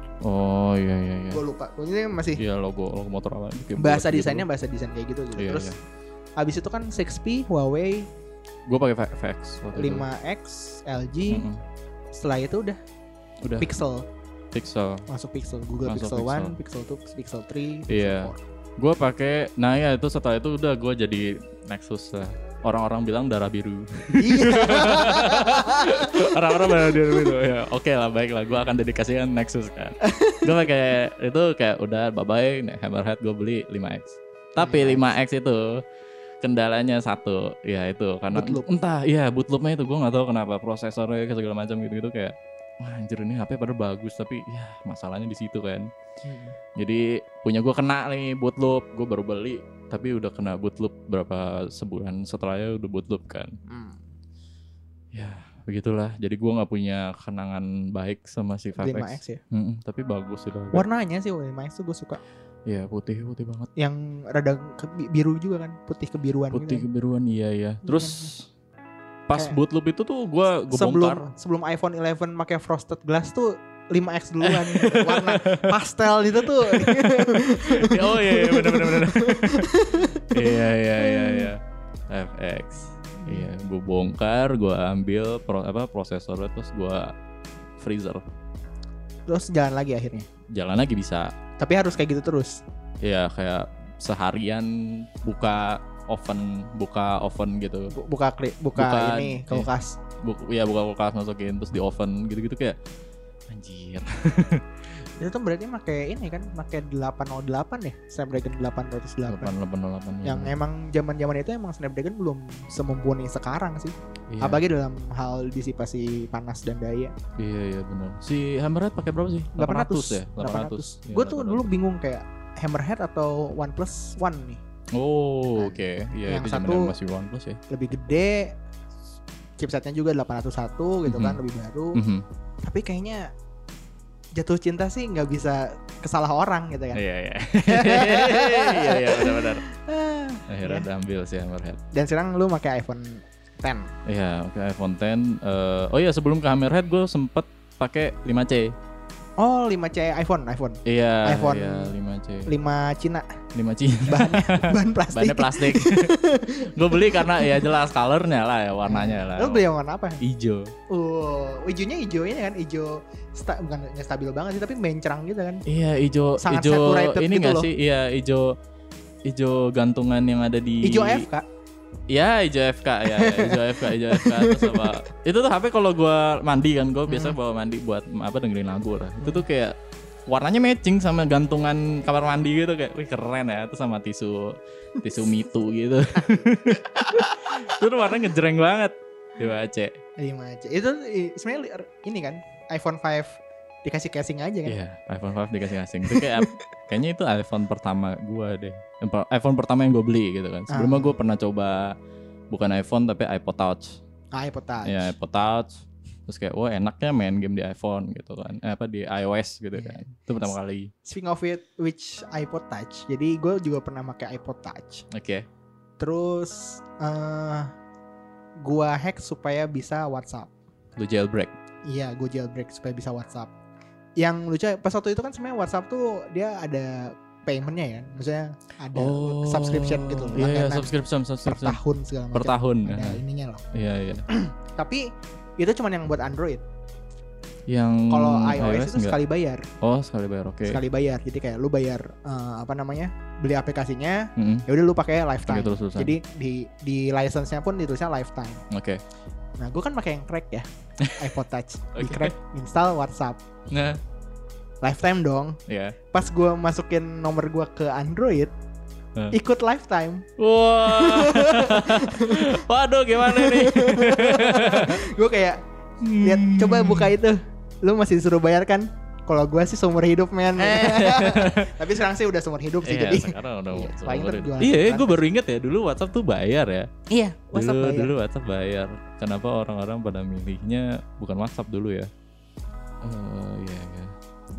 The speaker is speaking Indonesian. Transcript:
Oh iya iya iya. Gue lupa. Pokoknya masih Iya logo logo Motorola. Kayak bahasa bulat gitu. desainnya bahasa desain kayak gitu gitu. Iya, Terus iya. abis itu kan 6P, Huawei, Gue pakai V- VX waktu itu. 5X, LG. Mm-mm. Setelah itu udah Udah Pixel, Pixel. masuk Pixel, Google Masuk Pixel, Pixel. 1, Pixel 2, Pixel 3, Iya. Pixel Gue pakai, nah ya itu setelah itu udah gue jadi Nexus lah. Orang-orang bilang darah biru. 4. Iya. Orang-orang pada dia gitu ya. Oke lah, baik lah. Gue akan dedikasikan Nexus kan. gue pakai itu kayak udah bye bye. Hammerhead gue beli 5x. Tapi 5x itu kendalanya satu, ya itu karena Boot loop. entah, ya boot loopnya itu gue nggak tahu kenapa prosesornya kayak segala macam gitu gitu kayak Wah anjir ini HP pada bagus tapi ya masalahnya di situ kan. Jadi punya gue kena nih boot loop, gue baru beli tapi udah kena boot loop berapa sebulan setelahnya udah boot loop kan. Hmm. begitulah jadi gua nggak punya kenangan baik sama si 5X, 5X ya. Mm-mm, tapi bagus sih War- Warnanya sih 5X tuh gue suka. ya putih putih banget Yang rada ke- biru juga kan, putih kebiruan putih gitu. kebiruan iya ya terus pas Kayak- boot loop itu tuh gua gua sebelum bongkar sebelum iPhone 11 pakai frosted glass tuh 5X duluan warna pastel itu tuh. oh iya iya benar benar benar iya iya iya iya 5X iya gua bongkar gua ambil pro- apa prosesornya terus gua freezer Terus jalan lagi akhirnya. jalan lagi bisa Tapi harus kayak gitu terus. ya kayak seharian buka oven buka oven gitu Bu- Buka kli- buka, Buka, ini iya. kulkas. Buk- ya buka kulkas masukin terus di oven gitu-gitu kayak anjir Itu tuh berarti pakai ini kan, pakai 808 ya, Snapdragon 808. 888 Yang emang zaman-zaman itu emang Snapdragon belum semumpuni sekarang sih. iya, Apalagi dalam hal disipasi panas dan daya. iya iya benar si Hammerhead pakai berapa sih 800, ya 800, Iya, Gue tuh 800. dulu bingung kayak Hammerhead atau OnePlus One nih. oh oke iya Yang itu zaman satu- masih OnePlus ya Lebih gede, chipsetnya juga 801 gitu kan, Mhm. lebih baru. Mhm. Tapi kayaknya jatuh cinta sih nggak bisa kesalah orang gitu kan. iya iya iya iya benar-benar Ya. akhirnya Iya. ada ambil si Hammerhead Dan sekarang lu pakai iPhone 10. iya oke iPhone 10 eh, oh iya sebelum ke Hammerhead gue sempet pakai 5C Oh, 5C iPhone, iPhone. iya iPhone iya 5C 5 Cina, 5C bahannya bahan plastik. bannya plastik gue beli karena ya jelas colornya lah ya warnanya lah Lu beli yang warna apa? hijau Oh, hijaunya hijau ini kan, hijau sta, bukan nggak stabil banget sih, tapi mencerang gitu kan. iya hijau Sangat hijau saturated ini gitu nggak loh. sih iya hijau hijau gantungan yang ada di Hijau F, Kak. ya hijau FK ya ya, hijau FK hijau FK terus apa itu tuh HP kalau gua mandi kan gua Hmm. biasa bawa mandi buat apa dengerin lagu lah itu tuh kayak warnanya matching sama gantungan kamar mandi gitu kayak wih keren ya itu sama tisu tisu mitu gitu itu tuh warnanya ngejreng banget coba cek 5C. Itu i- sebenarnya li- ini kan iPhone 5 dikasih casing aja kan. Iya, iPhone 5 dikasih asing. Itu kayak kayaknya itu iPhone pertama gua deh. Yang per- iPhone pertama yang gue beli gitu kan. Sebelumnya Ah. gua pernah coba bukan iPhone tapi iPod Touch. Ah, iPod Touch. Ya iPod Touch. Terus kayak wah enaknya main game di iPhone gitu kan. Eh, apa di iOS gitu Iya. kan. Itu pertama kali. Speaking of it, which iPod Touch. Jadi gue juga pernah pakai iPod Touch. Oke. Terus eh gua hack supaya bisa WhatsApp. Lu jailbreak. Iya, gue jailbreak supaya bisa WhatsApp. Yang lucu pas waktu itu kan sebenarnya WhatsApp tuh dia ada paymentnya ya, maksudnya ada subscription gitu loh, Oh, Iya, iya, langganan subscription per subscription per, tahun segala macam. tahun. Ada Iya, ininya loh. Iya, iya. Tapi itu cuma yang buat Android. Yang Kalau iOS, itu Hmm, enggak. sekali bayar, Oh, sekali bayar. Oke. sekali bayar. Jadi kayak lu bayar eh, apa namanya? beli aplikasinya, Mm-mm. ya udah lu pakai Pakai lifetime. terus-terusan. Jadi di di license-nya pun ditulisnya lifetime. Oke. Nah, gue kan pakai yang crack ya. iPod Touch. Di Oke. crack install WhatsApp. Nah, Lifetime dong. ya. pas gue masukin nomor gue ke Android Hah. ikut lifetime Wah, waduh gimana nih? Hmm. gue kayak lihat coba buka itu Lu masih disuruh bayar kan? Kalau gua sih seumur hidup men. Eh. Tapi sekarang sih udah seumur hidup sih Iya, jadi. sekarang udah Iya, seumur paling hidup. terjual Iya, sekarang. gue baru inget ya dulu WhatsApp tuh bayar ya. Iya, Dulu, WhatsApp bayar. dulu WhatsApp bayar. Kenapa orang-orang pada milihnya bukan WhatsApp dulu ya? Eh, iya, iya.